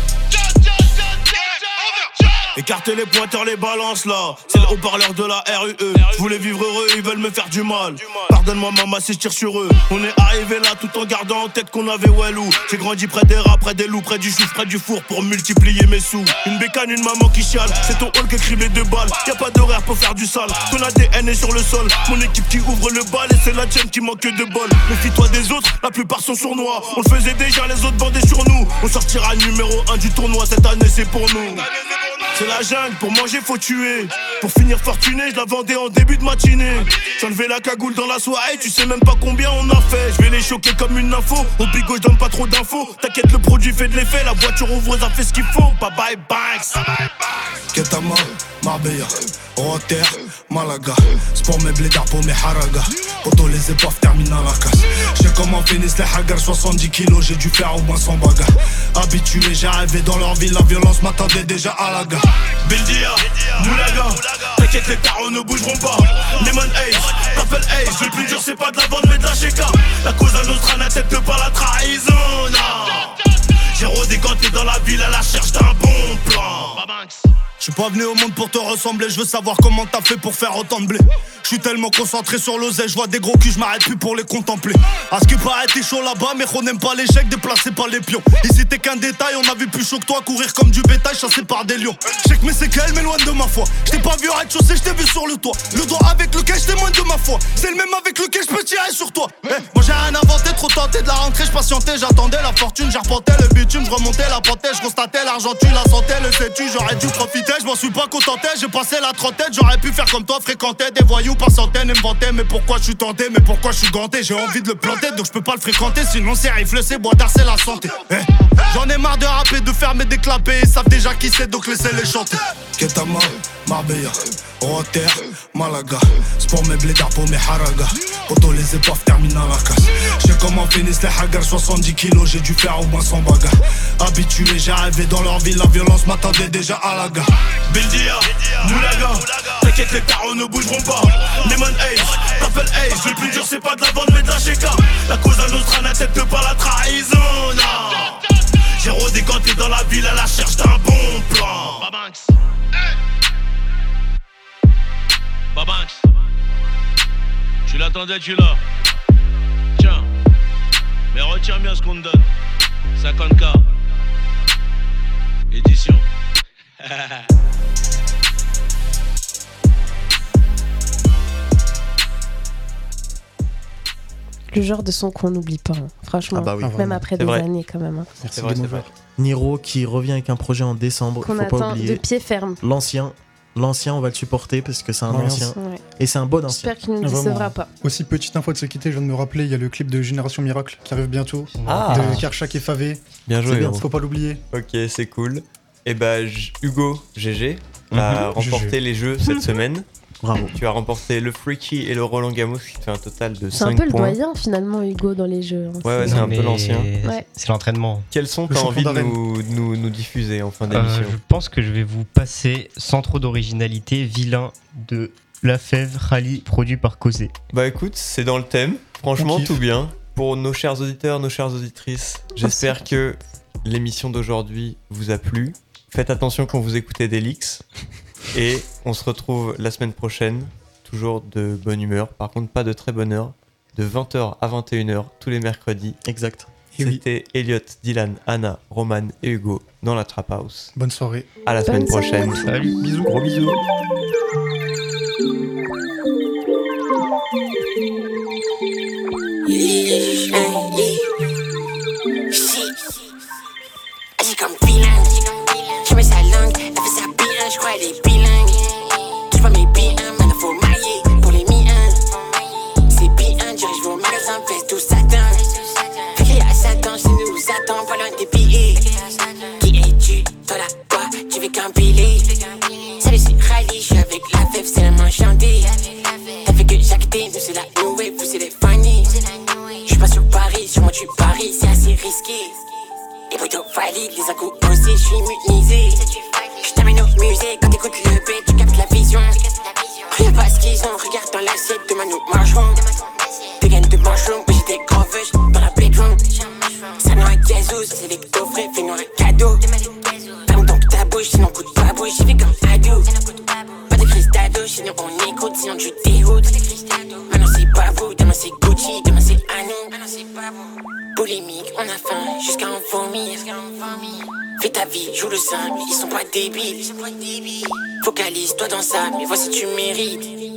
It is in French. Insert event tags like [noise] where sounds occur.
Écartez les pointeurs, les balances là. C'est le haut-parleur de la RUE. Je voulais vivre heureux, ils veulent me faire du mal. Pardonne-moi, maman, si je tire sur eux. On est arrivé là tout en gardant en tête qu'on avait Wallou. J'ai grandi près des rats, près des loups, près du chou, près du four pour multiplier mes sous. Une bécane, une maman qui chiale. C'est ton hall qui crime les deux balles. Y a pas d'horaire pour faire du sale. Ton ADN est sur le sol. Mon équipe qui ouvre le bal et c'est la tienne qui manque de bol. Méfie-toi des autres, la plupart sont sournois. On le faisait déjà, les autres bandaient sur nous. On sortira numéro 1 du tournoi cette année, c'est pour nous. C'est la jungle, pour manger faut tuer. Pour finir fortuné, je la vendais en début de matinée. J'enlevais la cagoule dans la soirée, tu sais même pas combien on a fait. Je vais les choquer comme une info. Au bigot, je donne pas trop d'infos. T'inquiète, le produit fait de l'effet. La voiture ouvre, ça fait ce qu'il faut. Bye bye, bye. Ketama, Marbella, Rotter, Malaga. Sport mes blédards pour mes haragas. Poto les épaves terminent à la casse. J'ai comment finissent les hagars, 70 kilos, j'ai dû faire au moins 100 bagarres. Habitué, j'ai rêvé dans leur ville, la violence m'attendait déjà à la gare. Bildia, Moulaga, t'inquiète, les tarots ne bougeront pas. Lemon Ace, Purple Ace, le plus dur c'est pas de la vente mais de la chéka. La cause à Nostra n'accepte pas la trahison. non. J'ai redécanté dans la ville à la recherche d'un bon plan. Je suis pas venu au monde pour te ressembler, je veux savoir comment t'as fait pour faire autant de blé. Je suis tellement concentré sur l'oseille, je vois des gros culs, je m'arrête plus pour les contempler. À ce qui paraît, t'es chaud là-bas, mais on n'aime pas l'échec, déplacé par les pions. Ici t'es qu'un détail, on a vu plus chaud que toi courir comme du bétail, chassé par des lions. Je sais que mes séquelles m'éloignent de ma foi. Je t'ai pas vu à rez-de-chaussée, je t'ai vu sur le toit. Le doigt avec lequel je témoigne de ma foi. C'est le même avec lequel je peux tirer sur toi. Eh, moi j'ai rien inventé, trop tenté de la rentrée, je patientais, j'attendais la fortune, j'arpentais le bitume, je remontais la pantée, je constatais l'argent, tu la sentais, le sais-tu, j'aurais dû profiter, je m'en suis pas contenté, j'ai passé la trentaine, j'aurais pu faire comme toi, fréquenter des voyous par centaines et me vanter, mais pourquoi je suis tenté, mais pourquoi je suis ganté, j'ai envie de le planter, donc je peux pas le fréquenter, sinon c'est rifle, c'est bois d'art, c'est la santé. Eh, J'en ai marre de rapper, de faire mes déclapés, ils savent déjà qui c'est, donc laissez-les chanter. Ketama, Marbella, Rotter, Oh, Malaga. Sport mes blédards pour mes haragas. Poto les épaves terminent à la casse. J'ai comment finissent les hagars, 70 kilos, j'ai dû faire au moins 100 bagarres. Habitué, j'ai rêvé dans leur ville, la violence m'attendait déjà à la gare. Bildia, Moulaga, t'inquiète les tarots ne bougeront pas. Lemon Ace, Purple Ace, le plus dur c'est pas de la vente mais de la chéka. La cause à Nostra n'accepte pas la trahison. non. J'ai redécanté dans la ville à la recherche d'un bon plan. Babanks, tu l'attendais, tu l'as. Tiens, mais retiens bien ce qu'on te donne. 50K, édition. [laughs] Le genre de son qu'on n'oublie pas, hein. franchement, Ah bah oui. Ah, même vraiment. après C'est des vrai. années quand même. hein. Niro qui revient avec un projet en décembre, Qu'on faut pas attend oublier. de pied ferme. L'ancien, l'ancien, on va le supporter parce que c'est un Ouais. ancien Ouais. et c'est un bon ancien. J'espère qu'il ne nous Vraiment. décevra pas. Aussi petite info de se quitter, je viens de me rappeler, il y a le clip de Génération Miracle qui arrive bientôt. Ah. De Karchak et Favé. Bien joué, C'est Hiro. Faut pas l'oublier. Ok, c'est cool. Et bah, J- Hugo, GG, a Mhm. remporté GG. les jeux [laughs] cette Mhm. semaine. Bravo. Tu as remporté le Freaky et le Roland Gamos, qui te fait un total de 5 C'est un peu le points. doyen finalement Hugo dans les jeux. hein. Ouais, ouais, c'est un peu Mais l'ancien. Ouais. C'est l'entraînement. Quels sont Le t'as champion envie de d'arène. nous, nous, nous diffuser en fin Euh, d'émission je pense que je vais vous passer, sans trop d'originalité, Vilain de La Fève Rally, produit par Causé. Bah écoute, c'est dans le thème. Franchement, On kiffe. tout bien. Pour nos chers auditeurs, nos chères auditrices, j'espère que l'émission d'aujourd'hui vous a plu. Faites attention quand vous écoutez Delix. Et on se retrouve la semaine prochaine, toujours de bonne humeur. Par contre, pas de très bonne heure. De 20h à 21h, tous les mercredis. Exact. C'était Elliot, Dylan, Anna, Roman et Hugo dans la Trap House. Bonne soirée. À la semaine Bonne soirée. prochaine. Salut. Bisous. Gros bisous. J'ai comme bilingue. Je mets sa langue, elle fait sa bilingue. Je crois elle est bilingue. Touche pas mes biens, maintenant faut mailler pour les miens. C'est bien, dirige vos magasins, fais tout Satan. Fais à Satan, chez nous, Satan, voilà tes billets. Qui es-tu, toi là-bas, tu veux qu'un billet. Salut, c'est Rally, je suis avec la fève, c'est la main chantée. Avec que Jacques T, nous c'est la nouvelle, vous c'est les fanny. Je suis pas sur Paris, sur moi tu paries, c'est assez risqué. Les poteaux valides, les à aussi, je suis immunisé. Je t'amène au musée, quand t'écoutes le B, tu captes la vision. Regarde pas ce qu'ils ont, regarde dans l'assiette, demain nous mangerons. Des gaines de manchons, mais j'ai des gros veuches dans la bedroom. Ça n'a un Jesus, dose. C'est les coffrets, fais-nous un cadeau. Ferme donc ta bouche, sinon coûte pas bouche. J'y vais comme ado. Pas de crise d'ado, sinon on écoute, sinon tu déroutes. Maintenant c'est pas vous, demain c'est Gucci, demain c'est Anou. Polémique, on a faim, jusqu'à en vomir. Fais ta vie, joue le simple, ils sont pas débiles. Focalise-toi dans ça, mais vois si tu mérites.